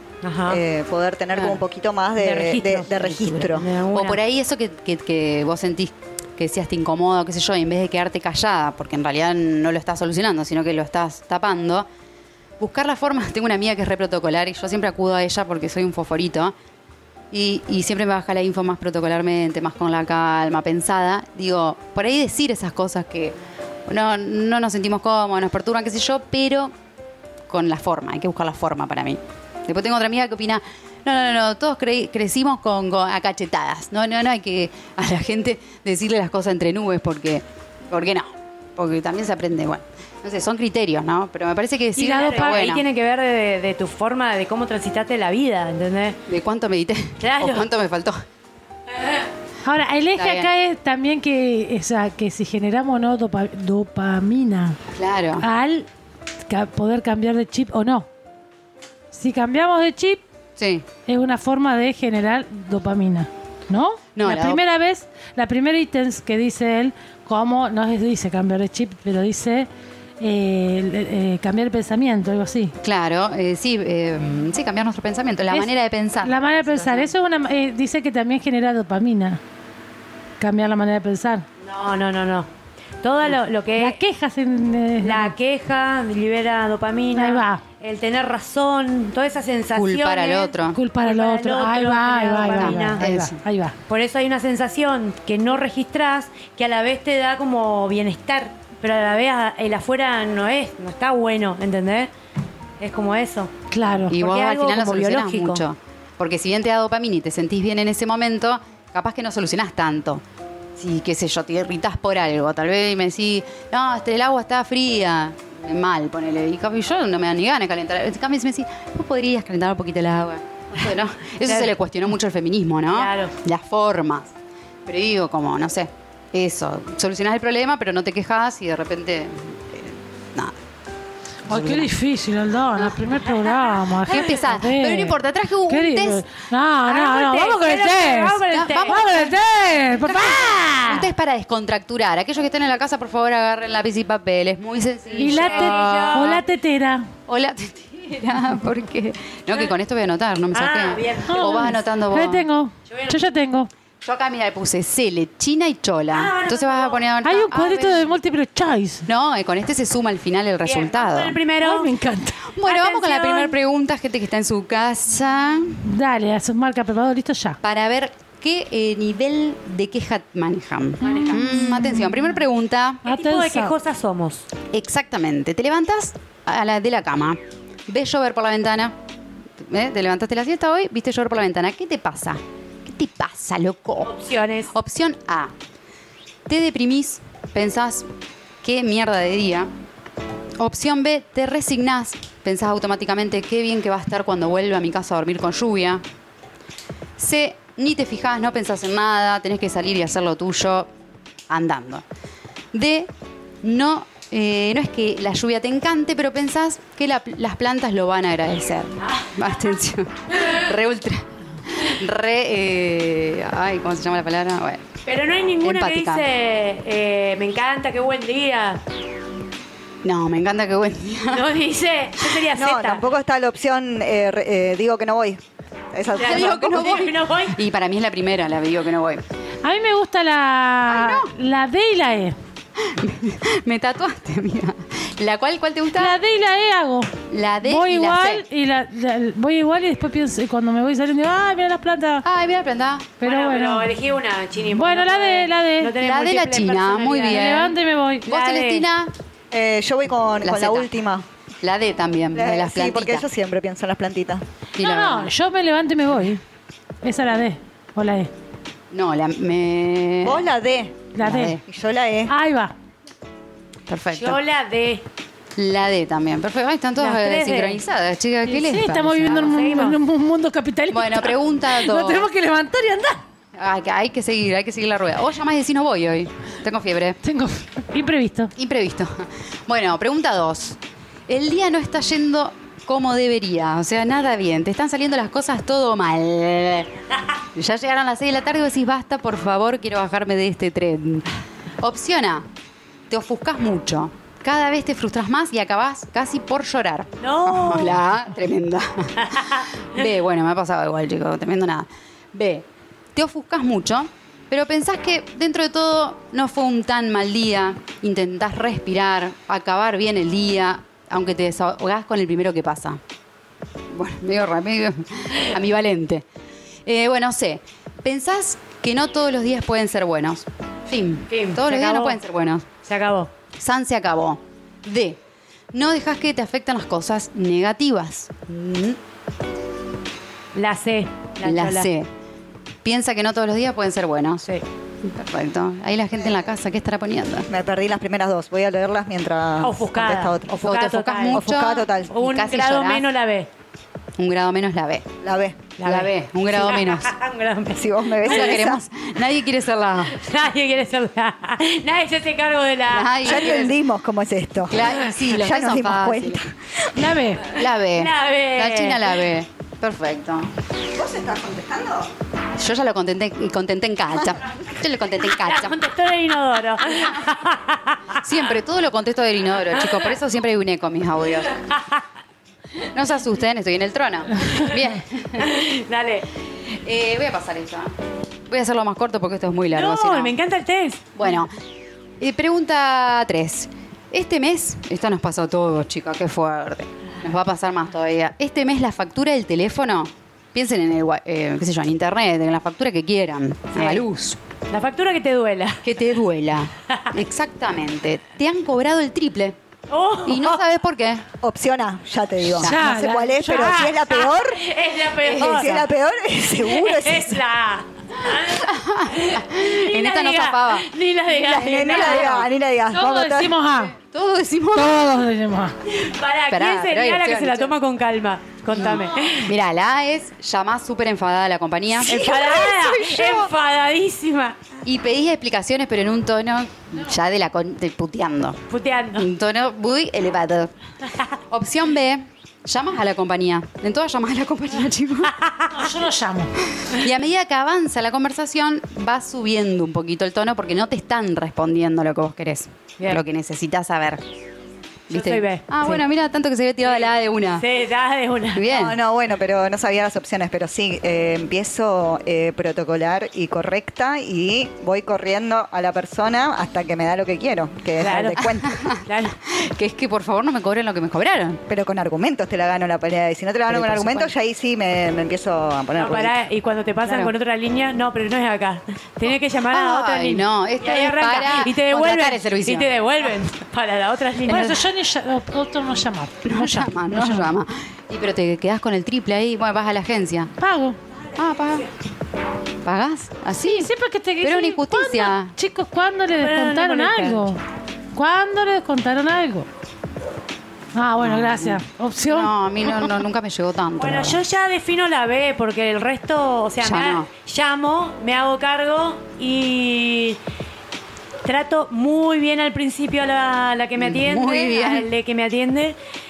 Ajá. Eh, poder tener como un Claro. poquito más de, de- de registro. De alguna. O por ahí eso que, que- que vos sentís que decías te incomoda, qué sé yo, y en vez de quedarte callada, porque en realidad no lo estás solucionando, sino que lo estás tapando, buscar la forma. Tengo una amiga que es re protocolar y yo siempre acudo a ella porque soy un foforito. Y, y siempre me baja la info más protocolarmente, más con la calma, pensada. Digo, por ahí decir esas cosas que no, no nos sentimos cómodos, nos perturban, qué sé yo, pero con la forma, hay que buscar la forma para mí. Después tengo otra amiga que opina, no, no, no, no, todos cre- crecimos con, con a cachetadas. No, no, no, hay que a la gente decirle las cosas entre nubes porque, porque no, porque también se aprende, bueno, no sé, son criterios, ¿no? Pero me parece que Y decir las dos está partes ahí bueno. tiene que ver de, de tu forma, de cómo transitaste la vida, ¿entendés? de cuánto medité Claro. o cuánto me faltó. Ahora, el eje Está acá es también que, o sea, que si generamos o no dopa- dopamina Claro. Ah. al ca- poder cambiar de chip o no. Si cambiamos de chip, Sí. es una forma de generar dopamina, ¿no? No, la, la dop- primera vez, la primera ítem que dice él, como no es- dice cambiar de chip, pero dice eh, el- eh, cambiar el pensamiento, algo así. Claro, eh, sí, eh, sí, cambiar nuestro pensamiento, la Es- manera de pensar. La manera de pensar, eso es una, eh, dice que también genera dopamina. Cambiar la manera de pensar. No, no, no, no. Todo lo, lo que Las es quejas en, eh, la queja, libera dopamina, Ahí va. el tener razón, toda esa sensación. Culpar al otro. culpar al culpar al otro. otro, Ahí va, ahí va, ahí va, ahí va. dopamina. Ahí va, Eso. ahí va. Por eso hay una sensación que no registrás, que a la vez te da como bienestar, pero a la vez a- el afuera no es, no está bueno, ¿entendés? Es como eso. Claro. Y Porque vos es al algo final lo como solucionás biológico. mucho. Porque si bien te da dopamina y te sentís bien en ese momento, capaz que no solucionás tanto. Si, qué sé yo, te irritás por algo. Tal vez me decís, no, este, el agua está fría. Eh, Mal, ponele. Y capaz yo no me dan ni ganas de calentar. En cambio, si me decís, vos podrías calentar un poquito el agua. Bueno, eso Claro. se le cuestionó mucho al feminismo, ¿no? Claro. Las formas. Pero digo, como, no sé, eso. Solucionás el problema, pero no te quejas y de repente. eh, nada. Ay, qué difícil, Aldona. El primer programa. Qué pesada. Pero no importa, traje un Qué lindo. test. No, no, no. Hagamos el Vamos con el test, hagamos el test. test. Vamos con el test, Ah, papá. Ustedes para descontracturar. Aquellos que estén en la casa, por favor, agarren lápiz y papel. Es muy sencillo. Y la te- o la tetera. Hola, tetera. Porque. No, que con esto voy a anotar, no me saqué. Ah, bien. O vas anotando vos. Ahí tengo. Yo ya tengo. Yo acá, mira, le puse Cele, China y Chola. Ah, Entonces vas a poner. ahorita- Hay un Ah, cuadrito ven. de múltiple choice. No, eh, con este se suma al final el Bien, resultado. vamos con el primero. Ay, me encanta. Bueno, vamos con la Atención. primera pregunta, gente que está en su casa, Dale, a sus marcas, preparado, listo ya. para ver qué eh, nivel de queja manejan. Mm, atención, primera pregunta. ¿Qué tipo de Atención. quejosas somos? Exactamente. Te levantas a la, de la cama, ves llover por la ventana. ¿eh? Te levantaste la siesta hoy, viste llover por la ventana. ¿Qué te pasa? ¿Qué te pasa, loco? Opciones. Opción A. Te deprimís, pensás, qué mierda de día. Opción B. Te resignás, pensás automáticamente, qué bien que va a estar cuando vuelva a mi casa a dormir con lluvia. C. Ni te fijás, no pensás en nada, tenés que salir y hacer lo tuyo andando. D. No, eh, no es que la lluvia te encante, pero pensás que la- las plantas lo van a agradecer. Atención. Re ultra. Re. eh, ay, ¿cómo se llama la palabra? Bueno. Pero no hay ninguna Empática. que dice, eh, me encanta, qué buen día. No, me encanta que buen día. No dice, yo sería No, Z. tampoco está la opción, eh, re- eh, digo que no voy. Esa Claro, opción. digo que no digo voy. que no voy. Y para mí es la primera, la digo que no voy. A mí me gusta la, la D y la E. Me tatuaste, mira. ¿La cual cuál te La gusta? D y la E hago. La D voy y la igual C. y la, la- voy igual y después pienso y cuando me voy saliendo digo, ay, mira las plantas. Ay, mira la planta. Pero bueno, pero elegí una, Chini. Bueno, porque la de- podés- la de- tenés La de la múltiples China, muy me personalidades. bien. levanto y me voy. ¿Vos, La D. Celestina? Eh, yo voy con La con la Z. última. La D también, de las sí, porque plantitas. yo siempre pienso en las plantitas. Y no, la no, verdad. yo me levanto y me voy. Esa es la D o la E. No, la me. Vos la D La, La D. D. y yo la E. Ahí va. Perfecto. Yo la de. La D también. Perfecto. Ay, están todas Las tres eh, D. sincronizadas, chicas. ¿Qué Y les sí, parece? estamos viviendo en un, Seguimos. en un mundo capitalista. Bueno, pregunta dos. Nos tenemos que levantar y andar. Ay, que hay que seguir, hay que seguir la rueda. Vos llamás y decís no voy hoy. Tengo fiebre. Tengo imprevisto. Imprevisto. Bueno, pregunta dos. El día no está yendo como debería, o sea, nada bien, te están saliendo las cosas todo mal. Ya llegaron las 6 de la tarde y vos decís, basta, por favor, quiero bajarme de este tren. Opción A, te ofuscas mucho, cada vez te frustras más y acabás casi por llorar. No. Hola, tremenda. B, bueno, me ha pasado igual, chicos, tremendo nada. B, te ofuscas mucho, pero pensás que dentro de todo no fue un tan mal día. Intentás respirar, acabar bien el día, aunque te desahogás con el primero que pasa. Bueno, medio rápido, ambivalente. Eh, bueno, C, pensás que no todos los días pueden ser buenos. Fin. Fin, todos se los días no acabó. pueden ser buenos. Se acabó. San se acabó. D. No dejas que te afecten las cosas negativas. La C. La, chola. C. Piensa que no todos los días pueden ser buenos. Sí. Perfecto. Ahí la gente en la casa, ¿qué estará poniendo? Me perdí las primeras dos. Voy a leerlas mientras Ofuscada. contesta otra. O te Ofuscada enfocas total. mucho. Ofuscada total. Un y casi grado llorás. menos la B. Un grado menos la B. La B. La, B. Un grado menos. Un grado menos. Si vos me ves No la en esa, queremos. Nadie quiere ser la A. Nadie quiere ser la. Nadie se hace cargo de la. Nadie Ah, ya quiere- entendimos cómo es esto. Claro, sí, los ya tres nos son dimos fáciles. cuenta. La B. La B. La B. La China la B. Perfecto. ¿Vos estás contestando? Yo ya lo contenté, contenté en cancha. Yo lo contenté en La cancha. contestó el inodoro. Siempre, todo lo contesto del inodoro, chicos. Por eso siempre hay un eco en mis audios. No se asusten, estoy en el trono. Bien. Dale. Eh, voy a pasar esto. ¿eh? Voy a hacerlo más corto porque esto es muy largo. No, si no. me encanta el test. Bueno, eh, pregunta 3. Este mes, esta nos pasó a todos, chicos, qué fuerte. Nos va a pasar más todavía. Este mes la factura del teléfono, piensen en el, wa- eh, qué sé yo, en internet, en la factura que quieran, a la Sí. luz, La factura que te duela. que te duela. Exactamente. Te han cobrado el triple Oh. y no sabes por qué. Opción A, ya te digo. Ya, no sé la- cuál es, ya. pero si es la peor, Ah, Es la eh, peor. si es la peor, eh, seguro es Es esa. la. Ni En la esta no diga, zafaba. Ni la de Ni ni la digas, ni la digas. Vamos Todos a decimos A. Todos decimos. Todos decimos A. Para, ¿quién Esperá, pero hay sería la que opciones, se la che. toma con calma? Contame. Mira, la A es llamás súper enfadada a la compañía Enfadada, enfadadísima, y pedís explicaciones, pero en un tono ya de la con- de puteando. puteando. Un tono muy elevado. Opción B, llamas a la compañía. En todas llamas a la compañía, chicos. No, yo no llamo. Y a medida que avanza la conversación, va subiendo un poquito el tono porque no te están respondiendo lo que vos querés, Bien. lo que necesitas saber. Yo soy B. Ah, Sí. bueno, mira, tanto que se había tirado la A de una. Sí, da de una. Bien. No, no, bueno, pero no sabía las opciones, pero sí, eh, empiezo eh, protocolar y correcta y voy corriendo a la persona hasta que me da lo que quiero, que es Claro. el descuento. Claro. Que es que por favor no me cobren lo que me cobraron. Pero con argumentos te la gano la pelea. Y si no te la gano Pero con por argumentos, supuesto. ya ahí sí me, me empiezo a poner. No, pará, rudita. y cuando te pasan Claro. con otra línea, no, pero no es acá. Tienes que llamar a otra Ay, línea. no, Y esta ahí es arranca. para y te devuelven, contratar el servicio. Y te devuelven para la otra línea. Por eso yo ni ll- opto no llamar. No llama, no llama. Y pero te quedás con el triple ahí, bueno, vas a la agencia. Pago. Ah, paga. ¿Pagás? ¿Así? Sí, siempre que te Pero una sí, injusticia. ¿cuándo, chicos, ¿cuándo le Pero no descontaron molesta. algo? ¿Cuándo le descontaron algo? Ah, bueno, gracias. Opción. No, a mí no, no, nunca me llegó tanto. la Bueno, verdad. yo ya defino la B porque el resto, o sea, Ya me ha- no. llamo, me hago cargo y trato muy bien al principio a la, a la que me atiende, Muy bien. al de que me atiende